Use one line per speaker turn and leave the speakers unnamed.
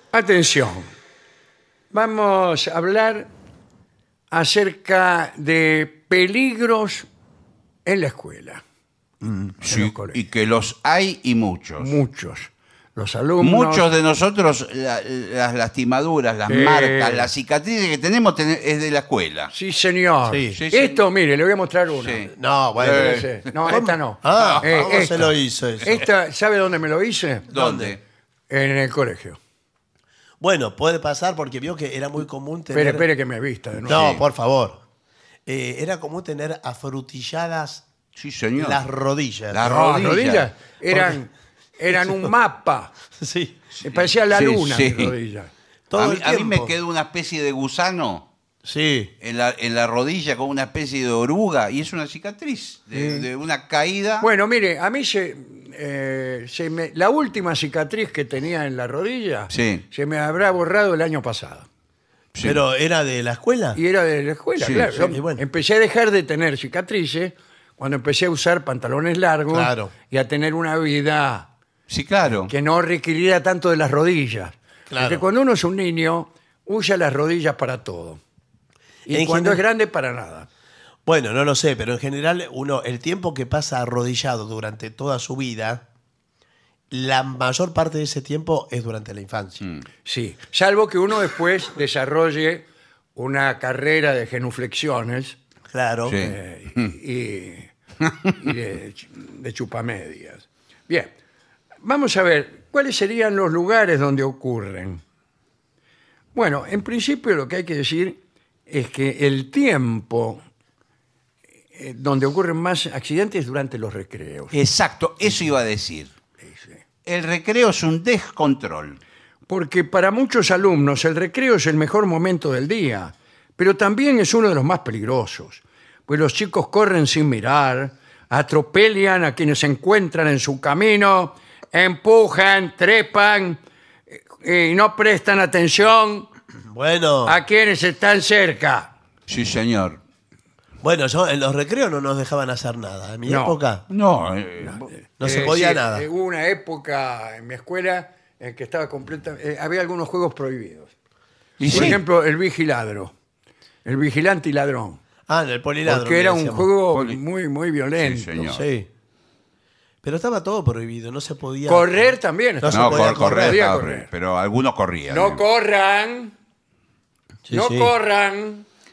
Atención. Vamos a hablar acerca de peligros en la escuela.
Sí,
los colegios.
y que los hay y muchos.
Muchos. Los alumnos.
Muchos de nosotros, la- las lastimaduras, las
Sí.
marcas, las cicatrices que tenemos ten- es de la escuela.
Sí, señor.
Sí.
Sí,
Esto, mire, le voy a mostrar una.
Sí.
No, bueno.
Eh.
Ese. No, esta no.
Ah,
Eh,
¿cómo
esta.
se lo hizo eso?
Esta, ¿sabe dónde me lo hice?
¿Dónde?
En el colegio.
Bueno, puede pasar porque vio que era muy común tener...
Espere, espere que me vista de nuevo.
No,
Sí.
por favor. Eh, era común tener afrutilladas
Sí, señor.
las rodillas.
La ro-
No, las
rodillas.
rodillas Ah, eran, eran un mapa.
sí.
Me Parecía la
Sí,
luna
sí.
mis rodillas.
Todo
a, mí,
el
a mí me
tiempo.
quedó una especie de gusano
Sí.
en la, en la rodilla con una especie de oruga y es una cicatriz de, de una caída.
Bueno, mire, a mí se, eh, se me- la última cicatriz que tenía en la rodilla
Sí.
se me habrá borrado el año pasado.
Sí.
Pero era de la escuela.
Y era de la escuela,
Sí,
claro.
sí,
Yo
y bueno.
Empecé a dejar de tener cicatrices cuando empecé a usar pantalones largos
Claro.
y a tener una vida
sí, claro.
que no requiriera tanto de las rodillas.
Claro.
Porque cuando uno es un niño, usa las rodillas para todo. Y
En
cuando
general-
es grande, para nada.
Bueno, no lo sé, pero en general uno, el tiempo que pasa arrodillado durante toda su vida, la mayor parte de ese tiempo es durante la infancia.
Mm.
Sí, salvo que uno después desarrolle una carrera de genuflexiones
Claro.
Sí.
eh, y, y de, ch- de chupamedias. Bien, vamos a ver, ¿cuáles serían los lugares donde ocurren? Bueno, en principio lo que hay que decir es que el tiempo eh, donde ocurren más accidentes es durante los recreos.
Exacto, eso iba a decir.
Sí.
El recreo es un descontrol.
Porque para muchos alumnos el recreo es el mejor momento del día, pero también es uno de los más peligrosos, pues los chicos corren sin mirar, atropellan a quienes se encuentran en su camino, empujan, trepan eh, y no prestan atención
Bueno,
a quienes están cerca.
Sí, señor.
bueno, yo en los recreos no nos dejaban hacer nada. En mi
No.
época
No, eh,
no se
Eh,
podía
sí,
nada.
eh, Hubo una época en mi escuela en que estaba completa, eh, había algunos juegos prohibidos.
y
Por
sí,
ejemplo, el vigiladro, el vigilante y ladrón.
ah, en el poliladro.
Porque
le
era un
decíamos.
juego
Poli-
muy, muy
sí,
violento.
señor.
Sí. Pero estaba todo prohibido, no se podía.
correr también.
No
está-
se
No,
podía
cor-
correr,
correr,
podía
estaba-
correr.
pero algunos corrían.
No
eh.
corran,
Sí,
no
sí.
corran.